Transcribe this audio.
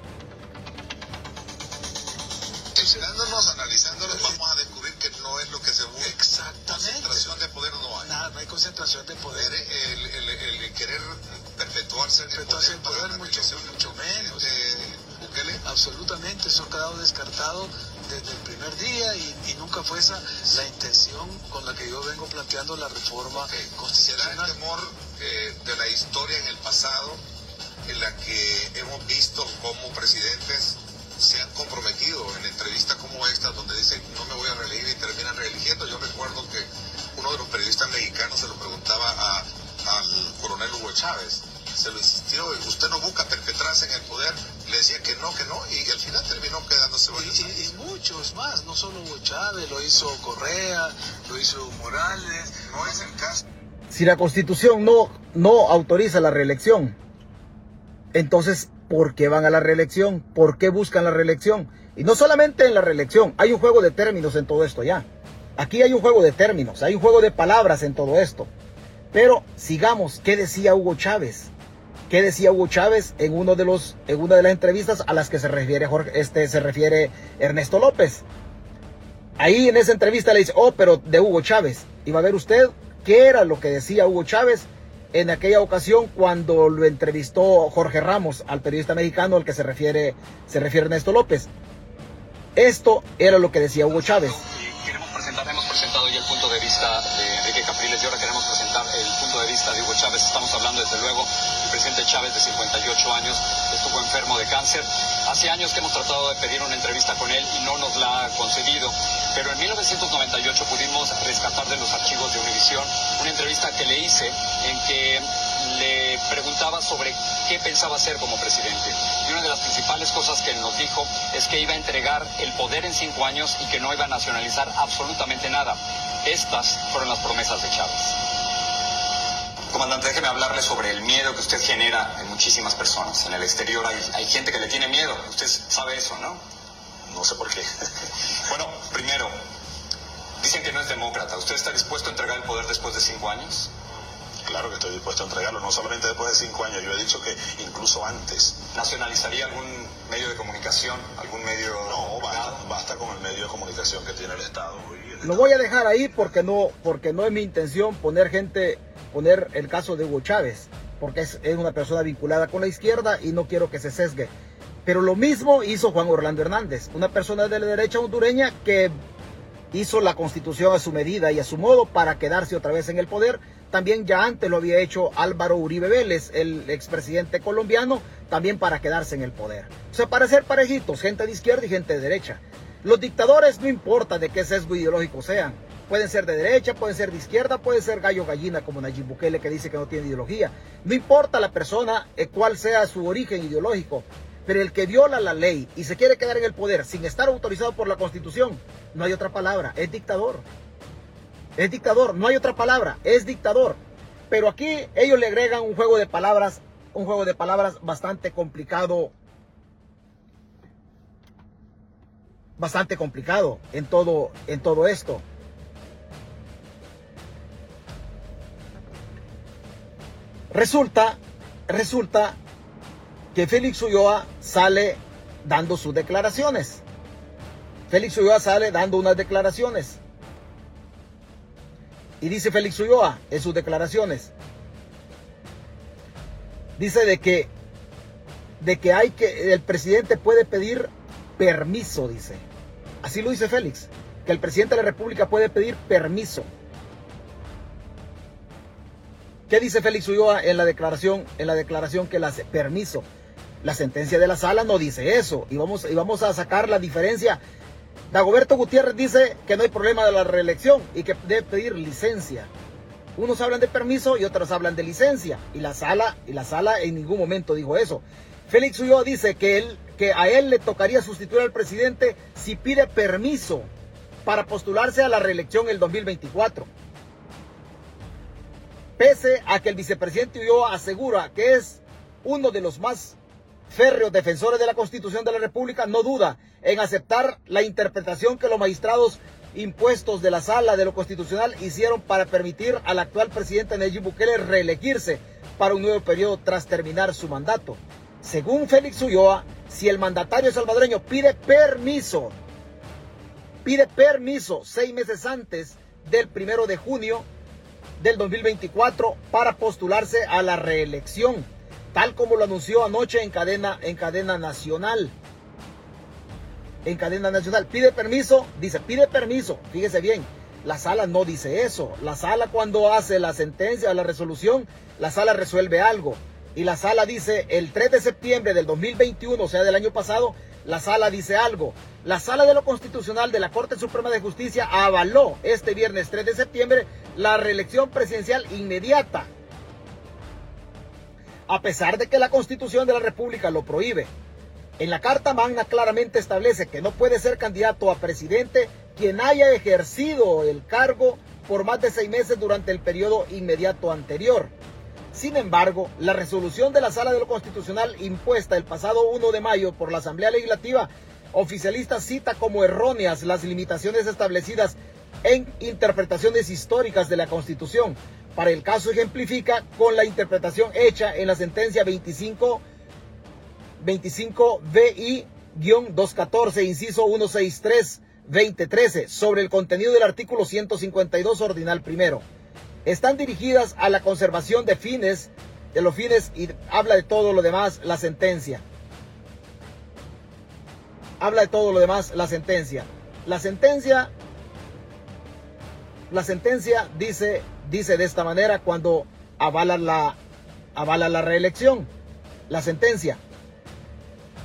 Concentración de poder. El, el, el, el querer perpetuarse, perpetuarse el poder, poder mucho, mucho menos. Bukele. Absolutamente, eso ha quedado descartado desde el primer día y, y, nunca fue esa la intención con la que yo vengo planteando la reforma okay. constitucional. ¿Será el temor eh, de la historia en el pasado en la que hemos visto cómo presidentes se han comprometido en entrevistas como esta donde dicen no me voy a reelegir y terminan reeligiendo? Yo recuerdo que uno de los periodistas mexicanos se lo preguntaba a, al coronel Hugo Chávez se lo insistió, usted no busca perpetrarse en el poder, le decía que no, que no, y al final terminó quedándose y, y, y, muchos más, no solo Hugo Chávez, lo hizo Correa, lo hizo Morales, no es el caso. Si la constitución no, no autoriza la reelección, entonces, ¿por qué van a la reelección? ¿Por qué buscan la reelección? Y no solamente en la reelección, hay un juego de términos en todo esto ya. Aquí hay un juego de términos, hay un juego de palabras en todo esto. Pero sigamos, ¿qué decía Hugo Chávez? ¿Qué decía Hugo Chávez en uno de los en una de las entrevistas a las que se refiere Jorge, este se refiere Ernesto López? Ahí en esa entrevista le dice, "Oh, pero de Hugo Chávez." Y va a ver usted qué era lo que decía Hugo Chávez en aquella ocasión cuando lo entrevistó Jorge Ramos al periodista mexicano al que se refiere se refiere Ernesto López. Esto era lo que decía Hugo Chávez. Presentar, hemos presentado ya el punto de vista de Enrique Capriles y ahora queremos presentar el punto de vista de Hugo Chávez. Estamos hablando desde luego el presidente Chávez de 58 años estuvo enfermo de cáncer. Hace años que hemos tratado de pedir una entrevista con él y no nos la ha concedido, pero en 1998 pudimos rescatar de los archivos de Univisión una entrevista que le hice en que le preguntaba sobre qué pensaba hacer como presidente. Y una de las principales cosas que nos dijo es que iba a entregar el poder en cinco años y que no iba a nacionalizar absolutamente nada. Estas fueron las promesas de Chávez. Comandante, déjeme hablarle sobre el miedo que usted genera en muchísimas personas. En el exterior hay, hay gente que le tiene miedo. Usted sabe eso, ¿no? No sé por qué. bueno, primero, dicen que no es demócrata. ¿Usted está dispuesto a entregar el poder después de cinco años? Claro que estoy dispuesto a entregarlo, no solamente después de cinco años, yo he dicho que incluso antes. ¿Nacionalizaría algún medio de comunicación? ¿Algún medio.? No, basta, basta con el medio de comunicación que tiene el Estado. El Lo voy a dejar ahí porque no, porque no es mi intención poner gente, poner el caso de Hugo Chávez, porque es, es una persona vinculada con la izquierda y no quiero que se sesgue. Pero lo mismo hizo Juan Orlando Hernández, una persona de la derecha hondureña que hizo la constitución a su medida y a su modo para quedarse otra vez en el poder. También ya antes lo había hecho Álvaro Uribe Vélez, el expresidente colombiano, también para quedarse en el poder. O sea, para ser parejitos, gente de izquierda y gente de derecha. Los dictadores no importa de qué sesgo ideológico sean. Pueden ser de derecha, pueden ser de izquierda, pueden ser gallo gallina como Nayib Bukele que dice que no tiene ideología. No importa la persona eh, cuál sea su origen ideológico. Pero el que viola la ley y se quiere quedar en el poder sin estar autorizado por la constitución, no hay otra palabra, es dictador. Es dictador, no hay otra palabra, es dictador. Pero aquí ellos le agregan un juego de palabras, un juego de palabras bastante complicado. Bastante complicado en todo, en todo esto. Resulta, resulta que Félix Ulloa sale dando sus declaraciones. Félix Ulloa sale dando unas declaraciones. Y dice Félix Ulloa en sus declaraciones. Dice de que de que hay que el presidente puede pedir permiso, dice. Así lo dice Félix, que el presidente de la República puede pedir permiso. ¿Qué dice Félix Ulloa en la declaración en la declaración que le hace permiso? La sentencia de la sala no dice eso y vamos y vamos a sacar la diferencia Dagoberto Gutiérrez dice que no hay problema de la reelección y que debe pedir licencia. Unos hablan de permiso y otros hablan de licencia. Y la sala, y la sala en ningún momento dijo eso. Félix Ulloa dice que, él, que a él le tocaría sustituir al presidente si pide permiso para postularse a la reelección el 2024. Pese a que el vicepresidente Ulloa asegura que es uno de los más férreos defensores de la Constitución de la República no duda en aceptar la interpretación que los magistrados impuestos de la Sala de lo Constitucional hicieron para permitir al actual presidente Nayib Bukele reelegirse para un nuevo periodo tras terminar su mandato. Según Félix Ulloa, si el mandatario salvadoreño pide permiso, pide permiso seis meses antes del primero de junio del 2024 para postularse a la reelección, tal como lo anunció anoche en cadena, en cadena nacional en cadena nacional. Pide permiso, dice, pide permiso. Fíjese bien, la sala no dice eso. La sala cuando hace la sentencia o la resolución, la sala resuelve algo. Y la sala dice, el 3 de septiembre del 2021, o sea, del año pasado, la sala dice algo. La sala de lo constitucional de la Corte Suprema de Justicia avaló este viernes 3 de septiembre la reelección presidencial inmediata. A pesar de que la Constitución de la República lo prohíbe. En la Carta Magna claramente establece que no puede ser candidato a presidente quien haya ejercido el cargo por más de seis meses durante el periodo inmediato anterior. Sin embargo, la resolución de la Sala de lo Constitucional impuesta el pasado 1 de mayo por la Asamblea Legislativa oficialista cita como erróneas las limitaciones establecidas en interpretaciones históricas de la Constitución. Para el caso ejemplifica con la interpretación hecha en la sentencia 25 25 VI-214, inciso 163, 2013, sobre el contenido del artículo 152 ordinal primero. Están dirigidas a la conservación de fines, de los fines y habla de todo lo demás la sentencia. Habla de todo lo demás la sentencia. La sentencia, la sentencia dice, dice de esta manera cuando avala la, avala la reelección. La sentencia